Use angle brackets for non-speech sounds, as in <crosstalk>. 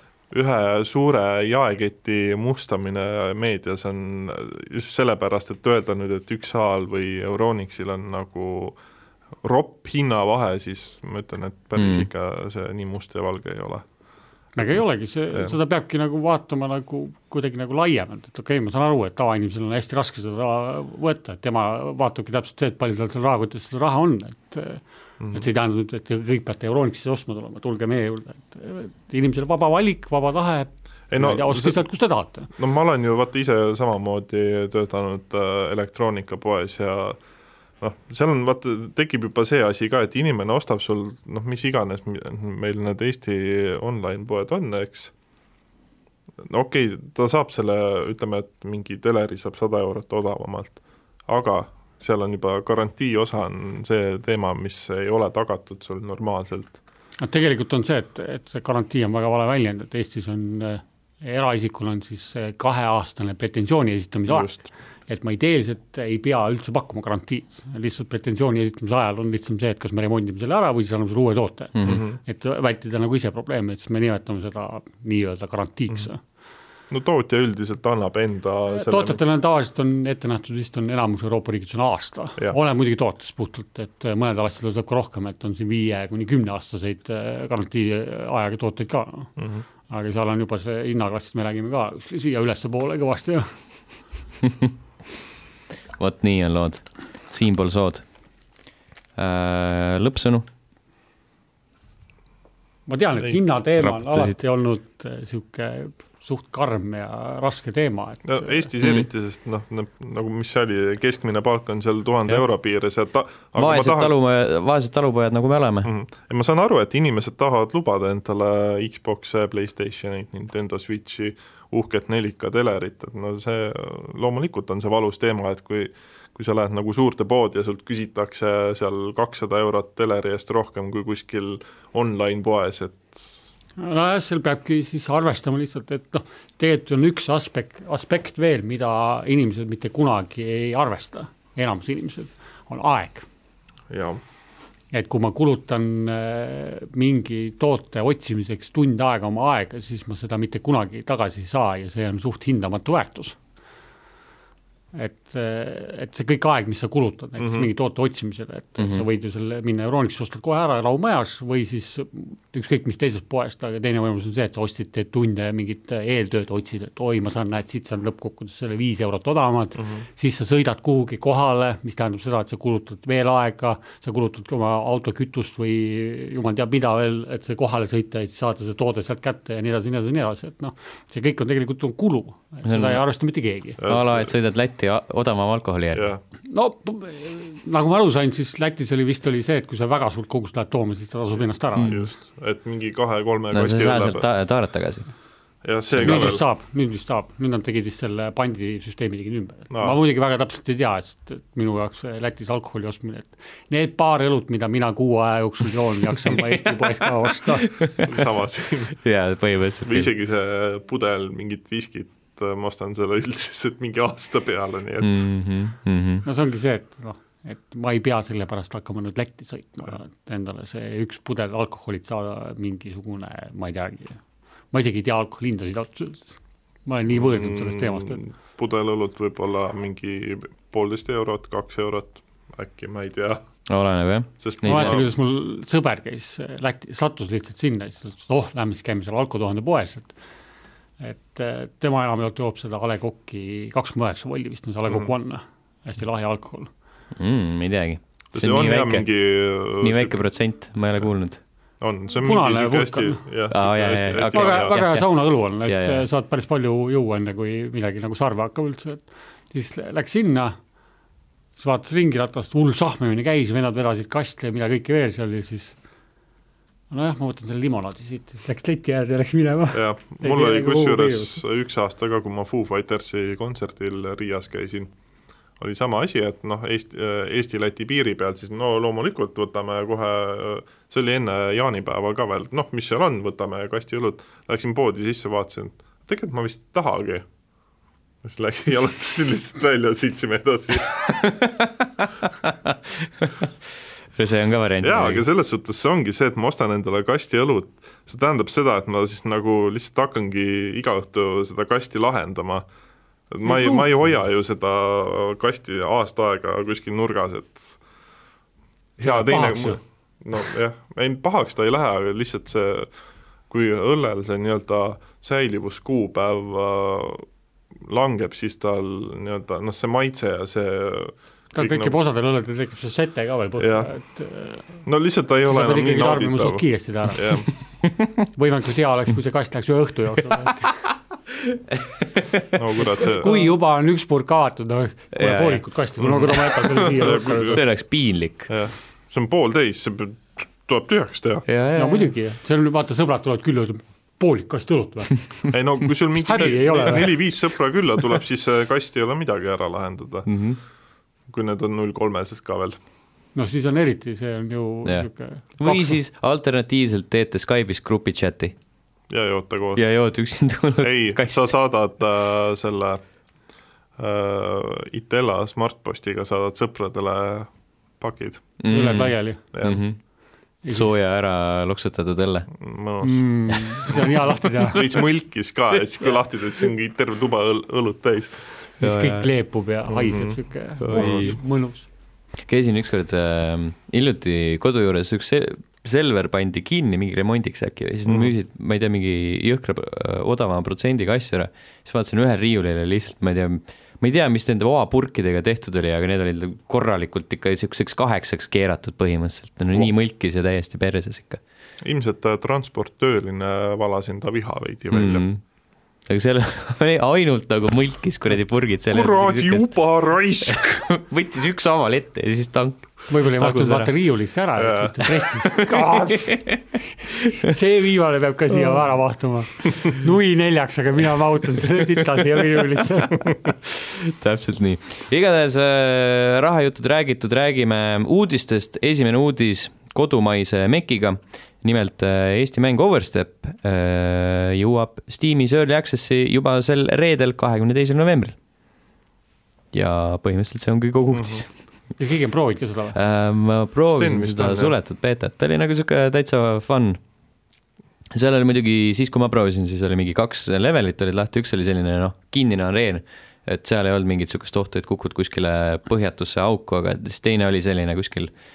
ühe suure jaeketi mustamine meedias on just sellepärast , et öelda nüüd , et ükshaaval või Euronixil on nagu ropp hinnavahe , siis ma ütlen , et päris Mm. mm. ikka see nii must ja valge ei ole . aga ei olegi , see , seda peabki nagu vaatama nagu kuidagi nagu laiemalt , et okei okay, , ma saan aru , et tavainimesel on hästi raske seda raha võtta , et tema vaatabki täpselt see , et palju tal seal rahakotis seda raha on , et Mhm. mm. et see ei tähenda nüüd , et te kõik peate Euronixisse ostma tulema , tulge meie juurde , et inimesel vaba valik , vaba tahe , ei no, no ma ei tea , ostke see- sealt , kus te tahate . no ma olen ju vaata ise samamoodi töötanud äh, elektroonikapoes ja noh , seal on vaata , tekib juba see asi ka , et inimene ostab sul noh , mis iganes , meil need Eesti online-poed on , eks no okei okay, , ta saab selle , ütleme , et mingi teleri saab sada eurot odavamalt , aga seal on juba garantii osa on see teema , mis ei ole tagatud sul normaalselt . no tegelikult on see , et , et see garantii on väga vale väljend , et Eestis on äh, eraisikul on siis äh, kaheaastane pretensiooni esitamise aeg . just , et ma ideeliselt ei pea üldse pakkuma garantiid , lihtsalt pretensiooni esitamise ajal on lihtsam see , et kas me remondime selle ära või siis anname sulle uue toote mm . Mhm. Mhm. -hmm. et vältida nagu ise probleeme , et siis me nimetame seda nii-öelda garantiiks mm . -hmm. no tootja üldiselt annab enda selle tootjatele on tavaliselt on ette nähtud vist on enamus Euroopa riigides on aasta , Jah. oleneb muidugi tootest puhtalt , et eh, mõnedel asjadel saab ka rohkem , et on siin viie kuni kümneaastaseid äh, garantiiajaga tooteid ka mm . Mhm. -hmm. aga seal on juba see hinnaklassist , me räägime ka kuskil siia ülespoole kõvasti vot nii on lood , siinpool sood . lõppsõnu , ma tean , et Ei, hinnateema on raputasid. alati olnud niisugune suht karm ja raske teema , et no Eestis Mhm. mm. eriti , sest noh , nagu mis see oli , keskmine palk on seal tuhande Jah. euro piires ja ta- , aga ma vaesed tahan , talumehed , vaesed talupojad , nagu me oleme . ma saan aru , et inimesed tahavad lubada endale Xbox'e , Playstationit , Nintendo Switchi , uhket 4K telerit , et no see loomulikult on see valus teema , et kui kui sa lähed nagu suurde poodi ja sult küsitakse seal kakssada eurot teleri eest rohkem kui kuskil online-poes , et nojah , seal peabki siis arvestama lihtsalt , et noh , tegelikult on üks aspekt , aspekt veel , mida inimesed mitte kunagi ei arvesta , enamus inimesed , on aeg . jaa , et kui ma kulutan äh, mingi toote otsimiseks tund aega oma aega , siis ma seda mitte kunagi tagasi ei saa ja see on suht hindamatu väärtus . et , et see kõik aeg , mis sa kulutad näiteks mm -hmm. mingi toote otsimisele , et mm -hmm. sa võid ju selle minna Euronixi , ostad kohe ära rahumajas või siis ükskõik mis teisest poest , aga teine võimalus on see , et sa ostid , teed tunde ja mingit äh, eeltööd otsid , et oi , ma saan , näed , siit saan lõppkokkuvõttes selle viis eurot odavamalt mm , -hmm. siis sa sõidad kuhugi kohale , mis tähendab seda , et sa kulutad veel aega , sa kulutad ka oma auto kütust või jumal teab mida veel , et see kohale sõita ja siis saada see toode sealt kätte ja nii edasi , nii edasi , nii edasi , et noh , see kõik on tegelikult on kulu , seda ei arvesta mitte keegi . a la , et sõidad Lätti a- odavama alkoholi järgi . jah , no p- nagu ma aru sain , siis Lätis oli vist oli see , et kui sa väga suurt kogust lähed tooma , siis ta tasub ennast ära mm. . just , et mingi kahe-kolme no sa ei kasti saa üle sealt , ta- taaret tagasi . jah , see ka nüüd veel vist saab , nüüd vist saab , nüüd nad tegid vist selle pandisüsteemi tegid ümber no. Aa. . ma muidugi väga täpselt ei tea , sest et minu jaoks see Lätis alkoholi ostmine , et need paar õlut , mida mina kuu aja jooksul joon , jaksan ma <laughs> Eesti poes ka osta . <laughs> sama siin jaa , või põhimõtteliselt . isegi see pudel mingit viskit , ma ostan selle üldiselt mingi aasta peale , nii et Mhm, mm. no see ongi see , et noh , et ma ei pea selle pärast hakkama nüüd Lätti sõitma , et endale see üks pudel alkoholit saada mingisugune , ma ei teagi , ma isegi ei tea alkoholi hindasid ausalt öeldes . ma olen nii võõrdunud sellest teemast , et Mm, pudelõlut võib-olla mingi poolteist eurot , kaks eurot äkki , ma ei tea , oleneb jah . sest Nii, ma, ma mäletan , kuidas mul sõber käis äh, Läti , sattus lihtsalt sinna , siis ta ütles , et oh , lähme siis käime seal Alko tuhande poes , et et eh, tema enamjaolt joob seda A Le Coq'i kakskümmend üheksa volli vist on see A Le Coq Mhm. One , hästi lahe alkohol . ei teagi . Mhm, see see on on nii jah väike , mingi äh, nii väike , protsent , ma ei ole kuulnud . on , see on Punane mingi vulkan. sihuke hästi , jah Aa, jaa, jaa, jaa, okei, väga , jaa. väga väga hea saunaõlu on , et Ja, ja, ja. ja. saad päris palju juua , enne kui midagi nagu sarve hakkab üldse , et siis läks sinna , siis vaatas ringi ratast , hull sahmimine käis , vennad vedasid kaste ja mida kõike veel seal ja siis nojah , ma võtan selle limonaadi siit , läks leti äärde ja läks minema . jah , Ei, mul see oli nagu kusjuures hullult üks aasta ka , kui ma Foo Fightersi kontserdil Riias käisin , oli sama asi , et noh , Eesti , Eesti-Läti piiri pealt siis no loomulikult võtame kohe , see oli enne jaanipäeva ka veel , noh , mis seal on , võtame kasti õlut , läksin poodi sisse , vaatasin , tegelikult ma vist ei tahagi . siis <laughs> läksin , jalutasin lihtsalt välja , sõitsime edasi . see on ka variant . jaa , aga selles suhtes see ongi see , et ma ostan endale kasti õlut , see tähendab seda , et ma siis nagu lihtsalt hakkangi iga õhtu seda kasti lahendama . et ma ei , ma ei hoia ju seda kasti aasta aega kuskil nurgas , et hea Läheb pahaks ju. teine , nojah , ei pahaks ta ei lähe , aga lihtsalt see , kui õllel see nii-öelda säilivuskuupäev äh, langeb , siis tal nii-öelda noh , see maitse ja see tal kõik tekib nagu- osadel õlledel tekib see sete ka veel põhja Jah. , et äh, no lihtsalt ta ei sa ole pead enam nii ikkagi tarbima nauditav suht . kiiresti ära . jah , võimalikult hea oleks , kui see kast läheks ühe õhtu <laughs> jooksul . no kurat , see kui juba on üks purk avatud , noh , Jaa, kuule jaa. poolikut kasti , mul on kodus jätab selle siia <laughs> lõppu . see oleks piinlik . jah , see on poolteis , see peab , tuleb tühjaks teha . no muidugi , see on , vaata , sõbrad tulevad külla , ütlevad poolik kast õlut või ? ei no kui sul mingi Häbi ei ole või? neli-viis sõpra külla tuleb , siis see kast ei ole midagi ära lahendada . muidugi . kui need on null kolmesed ka veel . noh , siis on eriti , see on ju Jah. või niisugune siis alternatiivselt teete Skype'is grupi chati ja ei oota koos . ja jood üksinda ei , sa kasti . saadad äh, selle äh, Itella Smartpostiga saadad sõpradele pakid . üle laiali . Mhm. Mm. sooja ära loksutatud õlle . mõnus mm. . see on hea lahti teha , veits mõlkis ka , et siis kui lahti teed , siis ongi terve tuba õl- , õlut täis . siis Jaa, jaa. kõik leepub ja haiseb Mhm. Oi. niisugune mõnus . käisin ükskord äh, hiljuti kodu juures , üks sel- Selver pandi kinni mingi remondiks äkki ja siis nad Mhm. müüsid , ma ei tea , mingi jõhkra äh, odavama protsendiga asju ära . siis vaatasin ühel riiulil oli lihtsalt , ma ei tea , ma ei tea , mis nende oapurkidega tehtud oli , aga need olid korralikult ikka siukseks kaheksaks keeratud põhimõtteliselt , no nii mõlkis ja täiesti perses ikka ilmselt äh, transportööline valas enda viha veidi välja mm. . mm. . aga seal <laughs> oli ainult nagu mõlkis kuradi purgid selle kuradi . juba raisk võttis ükshaaval ette ja siis tank . võib-olla ei Tagus mahtunud ära. vaata riiulisse ära , Jaa. siis ta pressis . see viimane peab ka siia ära mahtuma . nui neljaks , aga mina mahutan selle tita siia riiulisse . <laughs> täpselt nii . igatahes äh, rahajutud räägitud , räägime uudistest , esimene uudis kodumaise Mekiga . nimelt äh, Eesti mäng Overstep äh, jõuab Steamis Early Access'i juba sel reedel , kahekümne teisel novembril . ja põhimõtteliselt see ongi kogu uudis . ja keegi on proovinud ka seda või ? Äh, ma proovisin Sten vist seda on, jah? suletud beetat , ta oli nagu sihuke täitsa fun . seal oli muidugi siis , kui ma proovisin , siis oli mingi kaks levelit olid lahti , üks oli selline noh , kinnine areen , et seal ei olnud mingit sihukest ohtu , et kukud kuskile põhjatusse auku , aga siis teine oli selline kuskil ,